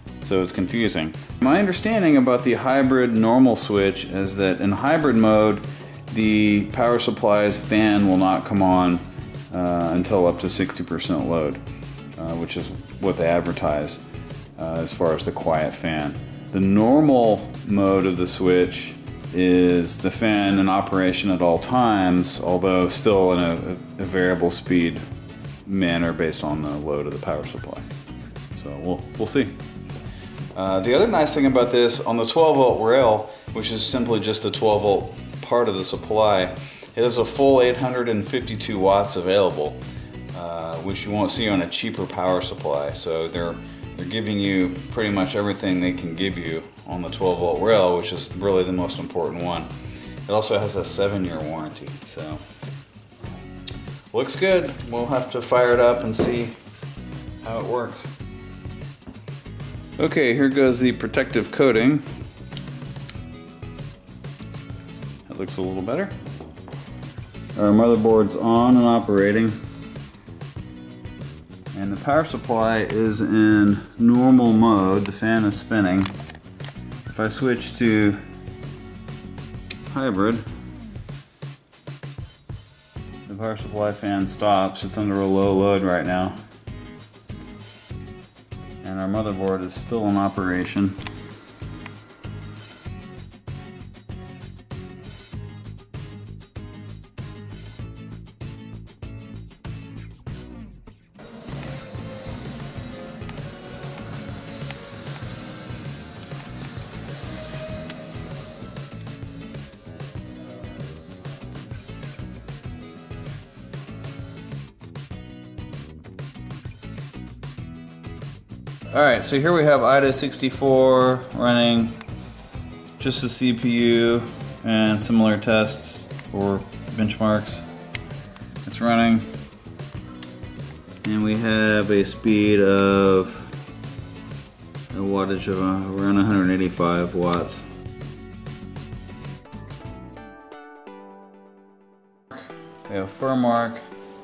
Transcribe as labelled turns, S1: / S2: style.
S1: So it's confusing. My understanding about the hybrid normal switch is that in hybrid mode, the power supply's fan will not come on uh, until up to 60% load, uh, which is what they advertise uh, as far as the quiet fan. The normal mode of the switch is the fan in operation at all times, although still in a, a variable speed manner based on the load of the power supply. So we'll, we'll see. Uh, the other nice thing about this, on the 12 volt rail, which is simply just the 12 volt part of the supply, it has a full 852 watts available. uh, which you won't see on a cheaper power supply. So they're they're giving you pretty much everything they can give you on the 12 volt rail, which is really the most important one. It also has a seven year warranty, so looks good. We'll have to fire it up and see how it works. Okay, here goes the protective coating. That looks a little better. Our motherboard's on and operating. And the power supply is in normal mode. The fan is spinning. If I switch to hybrid, the power supply fan stops. It's under a low load right now and our motherboard is still in operation. Alright, so here we have AIDA64 running just the CPU and similar tests or benchmarks. It's running and we have a speed of a wattage of uh, around 185 watts. We have Furmark